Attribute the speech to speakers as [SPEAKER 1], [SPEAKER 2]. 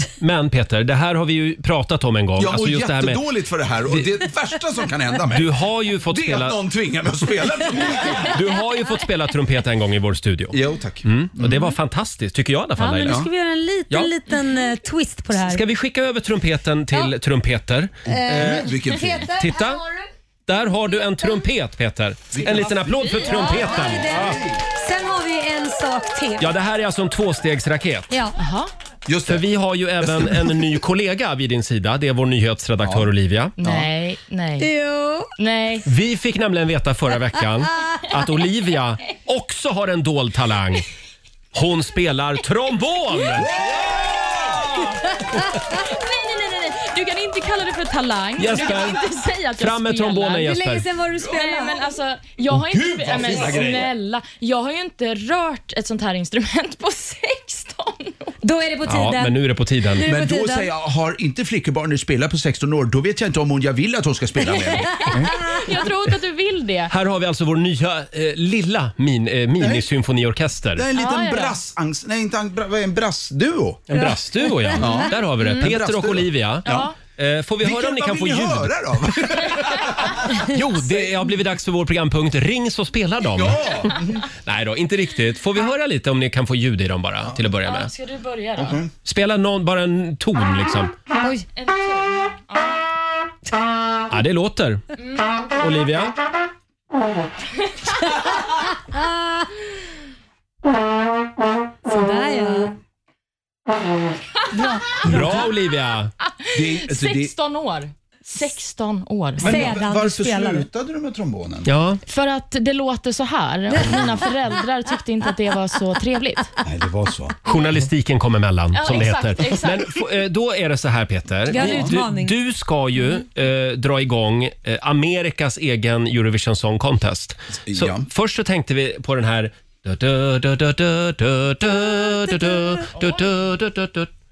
[SPEAKER 1] Men Peter, det här har vi ju pratat om en gång. Alltså,
[SPEAKER 2] Jag mår
[SPEAKER 1] just det här med-
[SPEAKER 2] jättedåligt för det här och det värsta som kan hända mig,
[SPEAKER 1] du har ju fått
[SPEAKER 2] det är att
[SPEAKER 1] spela,
[SPEAKER 2] någon tvingar mig att spela trumpet.
[SPEAKER 1] du har ju fått spela trumpet en gång i vår studio.
[SPEAKER 2] Jo, tack. Mm.
[SPEAKER 1] Och det var fantastiskt, tycker jag i alla fall
[SPEAKER 3] Mm. Ja, men nu
[SPEAKER 1] Laila.
[SPEAKER 3] ska vi göra en liten,
[SPEAKER 1] Ja.
[SPEAKER 3] liten eh, twist på det här.
[SPEAKER 1] Ska vi skicka över trumpeten till trumpeter?
[SPEAKER 2] Eh, Vilken fin.
[SPEAKER 4] Peter,
[SPEAKER 1] Titta.
[SPEAKER 4] här har du.
[SPEAKER 1] Där har du en trumpet Peter. En liten applåd för
[SPEAKER 3] Ja, det
[SPEAKER 1] trumpeten.
[SPEAKER 3] är den. Sen har vi en sak till.
[SPEAKER 1] Ja, det här är alltså en tvåstegsraket.
[SPEAKER 3] Ja.
[SPEAKER 5] Jaha.
[SPEAKER 2] Just
[SPEAKER 1] För
[SPEAKER 2] det.
[SPEAKER 1] vi har ju även en ny kollega vid din sida. Det är vår nyhetsredaktör Olivia.
[SPEAKER 5] Nej, nej,
[SPEAKER 3] Jo.
[SPEAKER 5] nej.
[SPEAKER 1] Vi fick nämligen veta förra veckan att Olivia också har en dold talang. Hon spelar trombon!
[SPEAKER 5] Nej, nej, nej, nej. Du kan inte kalla det för talang.
[SPEAKER 1] Jesper,
[SPEAKER 5] Du kan inte säga att jag
[SPEAKER 1] fram med
[SPEAKER 5] spelar.
[SPEAKER 1] trombonen,
[SPEAKER 5] Nej,
[SPEAKER 1] Jesper.
[SPEAKER 3] Hur länge sen var du spelade?
[SPEAKER 5] men alltså, jag har inte...
[SPEAKER 6] Gud, vad
[SPEAKER 5] Nej, men
[SPEAKER 6] fina grejer.
[SPEAKER 5] snälla. Jag har ju inte rört ett sånt här instrument på 16 år.
[SPEAKER 3] Då är det på
[SPEAKER 1] Ja,
[SPEAKER 3] tiden.
[SPEAKER 1] men nu är det på tiden.
[SPEAKER 3] Nu är det
[SPEAKER 2] Men
[SPEAKER 3] på
[SPEAKER 2] då
[SPEAKER 3] tiden.
[SPEAKER 2] säger jag, har inte flickebarnet spelat på 16 år, då vet jag inte om hon jag vill att hon ska spela med mig.
[SPEAKER 5] Jag tror inte att du vill det.
[SPEAKER 1] Här har vi alltså vår nya eh, lilla min, eh, minisymfoniorkester.
[SPEAKER 2] Det är en liten
[SPEAKER 5] Ja, ja, ja.
[SPEAKER 2] brass... Nej, inte ang- bra- vad är en brassduo.
[SPEAKER 1] En brassduo ja. Där har vi det.
[SPEAKER 2] Mm. En
[SPEAKER 1] Peter och
[SPEAKER 2] brassduo.
[SPEAKER 1] Olivia.
[SPEAKER 5] Ja.
[SPEAKER 1] Eh, får vi höra om ni kan få
[SPEAKER 2] vill
[SPEAKER 1] ljud?
[SPEAKER 2] ni höra då?
[SPEAKER 1] Jo, det har blivit dags för vår programpunkt Ring så spelar de.
[SPEAKER 2] Ja!
[SPEAKER 1] Nej då, inte riktigt. Får vi höra lite om ni kan få ljud i dem bara till att börja med?
[SPEAKER 5] Ska du börja då?
[SPEAKER 1] Spela någon, bara en ton liksom.
[SPEAKER 3] Oj,
[SPEAKER 5] En ton.
[SPEAKER 1] Ja, det låter.
[SPEAKER 3] Mm.
[SPEAKER 1] Olivia?
[SPEAKER 3] sådär ja.
[SPEAKER 1] Bra Olivia!
[SPEAKER 2] Det, är- alltså, det,
[SPEAKER 5] 16 år. 16 år.
[SPEAKER 2] men
[SPEAKER 3] Sedan
[SPEAKER 2] varför
[SPEAKER 3] spelar du.
[SPEAKER 2] slutade du med trombonen?
[SPEAKER 1] Ja,
[SPEAKER 5] För att det låter så här och mina föräldrar tyckte inte att det var så trevligt.
[SPEAKER 2] Nej, det var så.
[SPEAKER 1] journalistiken kom emellan
[SPEAKER 5] Ja,
[SPEAKER 1] som det
[SPEAKER 5] exakt,
[SPEAKER 1] heter.
[SPEAKER 5] exakt.
[SPEAKER 1] Men f- eh, då är det så här Peter.
[SPEAKER 3] Vi har en
[SPEAKER 1] Du,
[SPEAKER 3] utmaning. Mm.
[SPEAKER 1] du ska ju eh, dra igång eh, Amerikas egen Eurovision Song Contest. Så
[SPEAKER 2] Ja.
[SPEAKER 1] först så tänkte vi på den här